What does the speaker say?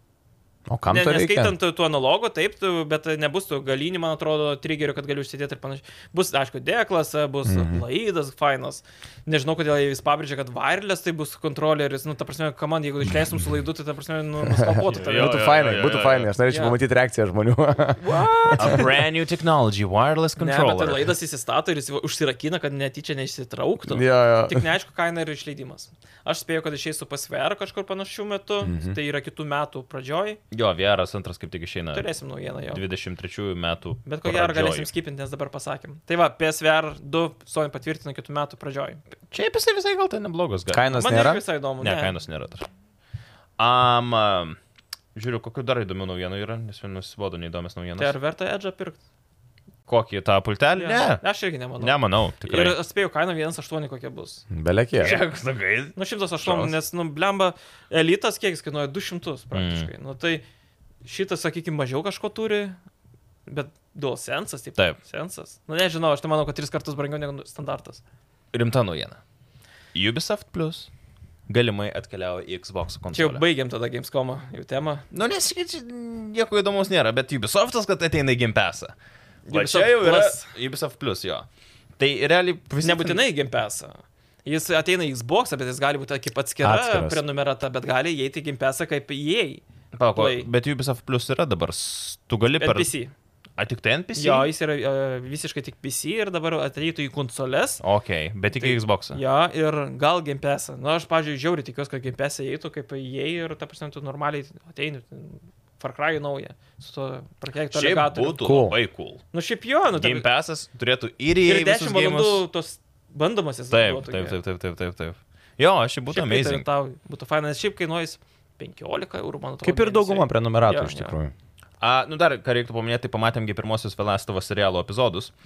O kam Ne, to reikia? neskaitant tų analogų, taip, tu, bet nebus tų galinį, man atrodo, trigerių, kad galiu užsidėti ir panašiai. Bus, aišku, deklas, bus mm. Mhm. laidas, fainas. Nežinau, kodėl jie vis pabrėžia, kad wireless tai bus kontroleris. Nu, ta prasme, komandai, jeigu išleistum su laidu, tai ta prasme, nu, nuskapotų tave. Jo, Būtų jo, fainai, jo, jo, būtų jo. fainai, aš norėčiau Jo. pamatyti reakciją žmonių. A brand new technology, wireless Ne, bet tai controller. laidas įsistato ir jis užsirakina, kad netyčia neišsitrauktų. Jo, jo. Tik neaišku, kaina ir Mhm. išleidimas. Aš spėjau, kad išeis su PSVR kažkur panašiu metu, mm -hmm. tai yra kitų metų pradžioj. Jo, VR'as antras kaip tik išeina Turėsim naujieną jau. 23 metų. Bet ko gero pradžioj. galėsim skipinti, nes dabar pasakėm. Tai va, PSVR 2 Sony patvirtino kitų metų pradžioj. Šiaip jisai visai gal tai neblogas gal. Kainos Man nėra. irgi visai įdomu. Ne, kainos nėra. dar. Am, am, žiūriu, kokiu dar įdomių naujienų yra, nes jau nusibodo neįdomias naujienas. Tai ar verta Edge pirkti? Kokį tą pultelį? Ne. Aš irgi nemanau. Nemanau, Ir tikrai. aš spėjau kainą 1,8 kokia bus. Belekie. Žiūrėk, sakai. Nu, 108, Šaus. nes, nu, blemba, elitas kiek jis kainuoja 200 praktiškai. Mm. Nu, tai šitas, sakykime, mažiau kažko turi, bet dual sensas, taip. Taip. Sensas. Nu, nežinau, aš tai manau, kad tris kartus brangiau negu standartas. Rimta naujiena. Ubisoft Plus galimai atkeliauja į Xbox konsolę. Čia jau baigiam tada Gamescomą, jau temą. Nu, nes čia- čia nieko įdomaus nėra, bet Ubisoftas, kad ateina į Game Passą. Va Ubisoft čia jau yra Plus. Ubisoft Plus, jo. Tai realiai Jis visi... nebūtinai į Game Passą. Jis ateina į Xbox, bet jis gali būti kaip atskira Atskiras. prenumerata, bet gali įeiti į Game Passą kaip įėjai. Pako, Play. bet Ubisoft Plus yra dabar. s- Tu gali per... PC. A, tik tai NPC? Jo, jis yra uh, visiškai tik PC ir dabar ateitų į konsoles. Ok, bet tik Tai- į Xboxą. Ja, ir gal gimpesą. Na, aš, pažiūrėjau, žiauriai tikiuosi, kad gimpesą įeitų kaip jie ir, ta prasme, tu normaliai ateini. ten, Far Cry nauja, su to prakeikto Šiaip legatoriu. būtų Cool. labai cool. Nu, šiaip jo, nu, Game taip. Passas turėtų ir į Ir visus 10 valandų gėjimus. tos bandomasis. Taip, taip, taip, taip, taip, taip, taip. Jo, aš jį būtų Šiaip pritariu amazing. Tau, būtų fainas, šiaip kainuojas 15 eurų, man atrodo. Kaip ir dauguma mėnesiui. prenumeratų Jo, iš jo. tikrųjų. A, nu dar, ką reiktų paminėti, tai pamatėmgi pirmosius Velastovo serialo epizodus.